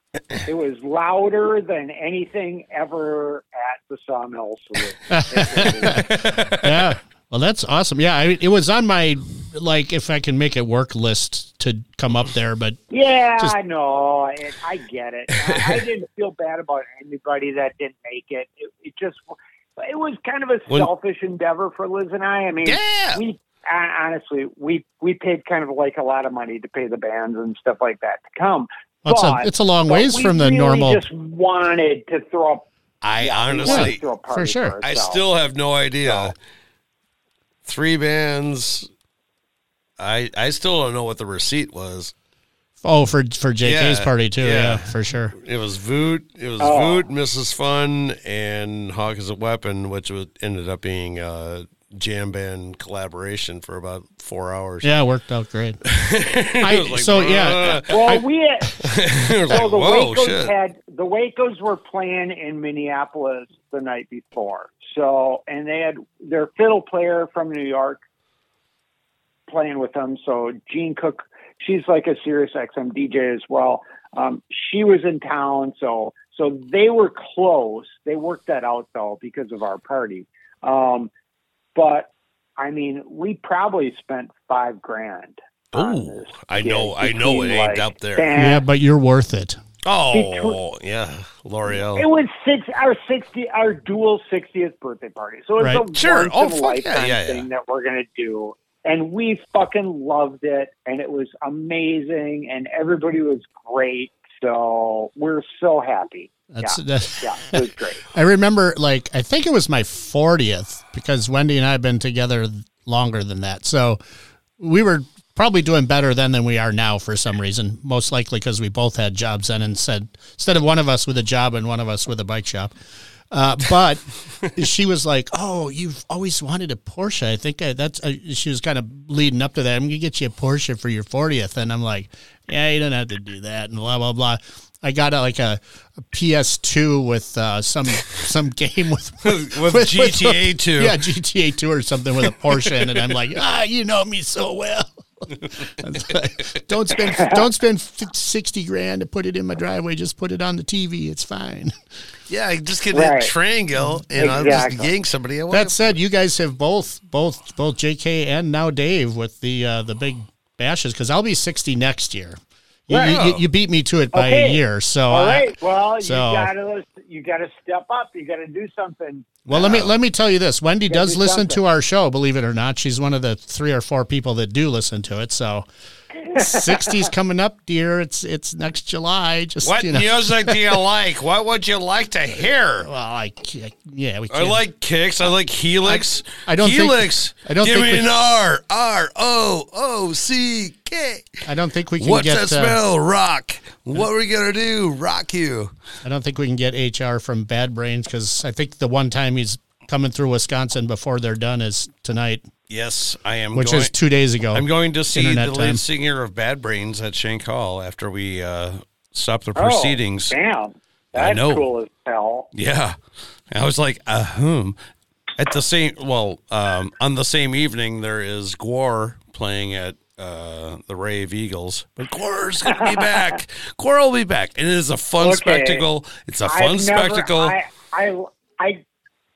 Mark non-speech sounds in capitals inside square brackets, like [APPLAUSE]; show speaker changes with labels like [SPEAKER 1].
[SPEAKER 1] it was louder than anything ever at the Sawmill Saloon. [LAUGHS]
[SPEAKER 2] yeah. Well, that's awesome. Yeah, I, it was on my like if I can make it work list to come up there, but
[SPEAKER 1] Yeah,
[SPEAKER 2] Just-
[SPEAKER 1] I know. I, I get it. I, I didn't feel bad about anybody that didn't make it. It, it just it was kind of a
[SPEAKER 3] When-
[SPEAKER 1] selfish endeavor for Liz and I. I mean,
[SPEAKER 3] Yeah.
[SPEAKER 1] we uh, honestly we we paid kind of like a lot of money to pay the bands and stuff like that to come.
[SPEAKER 2] It's a it's a long ways from the
[SPEAKER 1] really
[SPEAKER 2] normal.
[SPEAKER 1] Just wanted to throw up.
[SPEAKER 3] I honestly,
[SPEAKER 1] to throw a party
[SPEAKER 2] for sure.
[SPEAKER 3] I still have no idea. Three bands. I I still don't know what the receipt was.
[SPEAKER 2] Oh, for for JK's
[SPEAKER 3] Yeah,
[SPEAKER 2] party too. Yeah.
[SPEAKER 3] yeah.
[SPEAKER 2] for sure.
[SPEAKER 3] It was Voot. It was
[SPEAKER 1] Oh.
[SPEAKER 3] Voot, Mrs. Fun, and Hawk is a Weapon, which was, ended up being a jam band collaboration for about four hours.
[SPEAKER 2] Yeah, it worked out great. [LAUGHS] I-
[SPEAKER 3] like,
[SPEAKER 2] so, yeah,
[SPEAKER 1] Well, we [LAUGHS]
[SPEAKER 3] it was
[SPEAKER 1] so
[SPEAKER 3] like,
[SPEAKER 1] the
[SPEAKER 3] whoa,
[SPEAKER 1] Wacos
[SPEAKER 3] shit.
[SPEAKER 1] had the Wacos were playing in Minneapolis the night before. So and they had their fiddle player from New York playing with them. So Jean Cook, she's like a Sirius XM DJ as well. Um, she was in town, so so they were close. They worked that out though because of our party. Um, but I mean, we probably spent five grand. on
[SPEAKER 3] Oh, I know, I know it
[SPEAKER 1] between,
[SPEAKER 3] ain't
[SPEAKER 1] like,
[SPEAKER 3] up there.
[SPEAKER 2] Yeah, but you're worth it.
[SPEAKER 3] Oh, yeah, L'Oreal.
[SPEAKER 1] It was six our sixty our dual sixtieth birthday party. So it's
[SPEAKER 2] Right.
[SPEAKER 1] a
[SPEAKER 3] Sure.
[SPEAKER 1] once
[SPEAKER 3] Oh,
[SPEAKER 1] in a
[SPEAKER 3] fuck yeah,
[SPEAKER 1] lifetime
[SPEAKER 3] yeah, yeah.
[SPEAKER 1] thing that we're gonna do. And we fucking loved it and it was amazing and everybody was great. So we're so happy.
[SPEAKER 2] That's
[SPEAKER 1] yeah.
[SPEAKER 2] that,
[SPEAKER 1] Yeah, it was great. [LAUGHS]
[SPEAKER 2] I remember like I think it was my 40th because Wendy and I have been together longer than that. So we were probably doing better then than we are now for some reason. Most likely because we both had jobs then and said instead of one of us with a job and one of us with a bike shop. Uh, but [LAUGHS] she was like, "Oh, you've always wanted a Porsche. I think I, that's." Uh, she was kind of leading up to that. I'm gonna get you a Porsche for your 40th, and I'm like, "Yeah, you don't have to do that." And blah blah blah. I got a, like a, a PS2 with uh, some [LAUGHS] some game with [LAUGHS]
[SPEAKER 3] With GTA [LAUGHS] 2.
[SPEAKER 2] Yeah, GTA 2 or something with a Porsche in it. I'm like, ah, you know me so well. don't spend don't spend f- sixty grand to put it in my driveway. Just put it on the TV. It's fine.
[SPEAKER 3] Yeah, I just get
[SPEAKER 1] Right.
[SPEAKER 3] that triangle and I'll just yank somebody away.
[SPEAKER 2] That said, you guys have both both both J.K. and now Dave with the uh, the big bashes because I'll be sixty next year. You,
[SPEAKER 3] Right.
[SPEAKER 2] you, you beat me to it by a year. So
[SPEAKER 1] All right. Well,
[SPEAKER 2] so-
[SPEAKER 1] you gotta you gotta step up. You gotta do something.
[SPEAKER 2] Well, let me uh, let me tell you this. Wendy does
[SPEAKER 1] do
[SPEAKER 2] listen
[SPEAKER 1] something.
[SPEAKER 2] to our show, believe it or not. She's one of the three or four people that do listen to it. So, 60's coming up, dear. It's it's next July. Just
[SPEAKER 3] what
[SPEAKER 2] you know.
[SPEAKER 3] music do you [LAUGHS] like? What would you like to hear?
[SPEAKER 2] Well, I can't- yeah, we
[SPEAKER 3] I
[SPEAKER 2] can't.
[SPEAKER 3] like kicks. I like helix.
[SPEAKER 2] I- I don't think-
[SPEAKER 3] helix.
[SPEAKER 2] I don't
[SPEAKER 3] Give
[SPEAKER 2] think
[SPEAKER 3] me
[SPEAKER 2] we-
[SPEAKER 3] an R R O O C K.
[SPEAKER 2] I don't think we can
[SPEAKER 3] What's
[SPEAKER 2] get.
[SPEAKER 3] that
[SPEAKER 2] uh.
[SPEAKER 3] Rock. What are we gonna do? Rock you.
[SPEAKER 2] I don't think we can get HR from Bad Brains because I think the one time he's coming through Wisconsin before they're done is tonight,
[SPEAKER 3] Yes, I am.
[SPEAKER 2] which
[SPEAKER 3] going,
[SPEAKER 2] is two days ago.
[SPEAKER 3] I'm going to see
[SPEAKER 2] Internet
[SPEAKER 3] the
[SPEAKER 2] time.
[SPEAKER 3] lead singer of Bad Brains at Shank Hall after we uh, stop the
[SPEAKER 1] Oh,
[SPEAKER 3] proceedings.
[SPEAKER 1] damn. That's
[SPEAKER 3] know.
[SPEAKER 1] cool as hell.
[SPEAKER 3] Yeah. I was like, ahem. At the same, well, um, on the same evening, there is Gwar playing at uh, the Rave Eagles. But Gwar's going to be [LAUGHS] back. Gwar will be back. And it is a fun
[SPEAKER 1] Okay.
[SPEAKER 3] spectacle. It's a fun
[SPEAKER 1] I've never-
[SPEAKER 3] spectacle.
[SPEAKER 1] I, I, I,